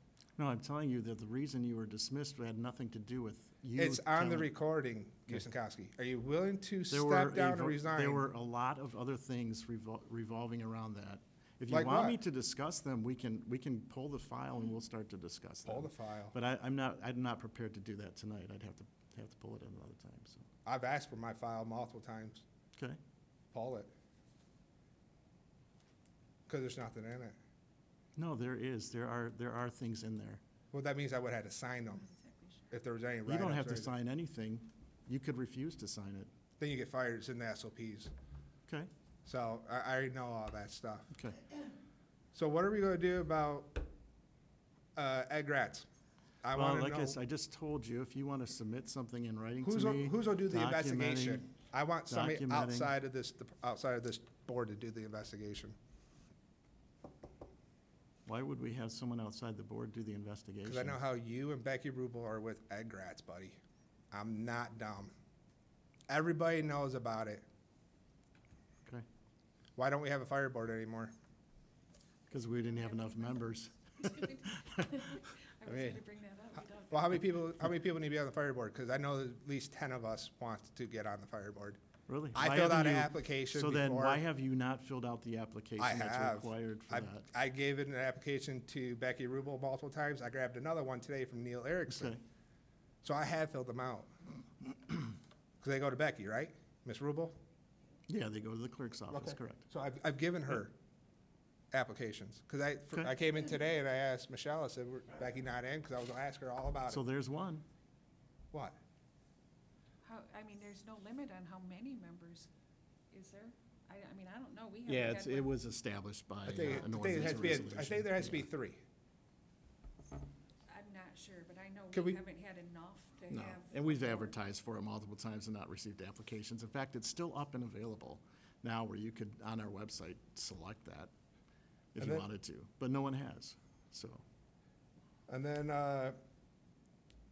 No, I'm telling you that the reason you were dismissed had nothing to do with you. It's on the telling- recording, Kusinkowski. Are you willing to There were step down a and vo- There resign? were a lot of other things revol- revolving around that. If you Like want what? me to discuss them, we can, we can pull the file and we'll start to discuss them. Pull the file. But I, I'm not, I'm not prepared to do that tonight. I'd have to, have to pull it another time, so, I've asked for my file multiple times. okay? Pull it. Because there's nothing in it. No, there is, there are, there are things in there. Well, that means I would have had to sign them if there was any You write-ups. don't have or to anything. sign anything. You could refuse to sign it, Then you get fired. It's in the SOPs. okay? So I, I already know all that stuff. Okay. So what are we gonna do about, uh, Ed Gratz? I Well, wanna like I s- know, I just told you, if you want to submit something in writing to who's, gonna- me. who's gonna do the documenting- investigation? I want somebody documenting- outside of this, dep- outside of this board to do the investigation, Why would we have someone outside the board do the investigation? cause I know how you and Becky Rubel are with Ed Gratz, buddy. I'm not dumb. Everybody knows about it. Okay, Why don't we have a fire board anymore? because we didn't have enough members. I was mean, gonna bring that up. We don't. Well, how many people, how many people need to be on the fire board? Cause I know that at least ten of us want to get on the fire board. Really? I Why filled out haven't an you- application So then, why before. have you not filled out the application I that's have. required for I, that? I gave it an application to Becky Rubel multiple times. I grabbed another one today from Neil Erickson. Okay, So I have filled them out. Because they go to Becky, right? Miss Rubel? yeah, they go to the clerk's office, Okay. correct. So I've, I've given her applications. Because I, fr- Okay. I came in today and I asked Michelle, I said, "Were Becky not in? Because I was gonna ask her all about So it. there's one. What? How, I mean, there's no limit on how many members, is there? I, I mean, I don't know. We haven't Yeah, had it's, it one. was established by I uh, think, it- an I think it ordinance has or to be, a- resolution. I think there has to be Yeah. three. I'm not sure, but I know Can we we- haven't had enough to No, have. and we've a board. advertised for it multiple times and not received applications. In fact, it's still up and available now where you could, on our website, select that if And you that- wanted to, but no one has, so. And then, uh,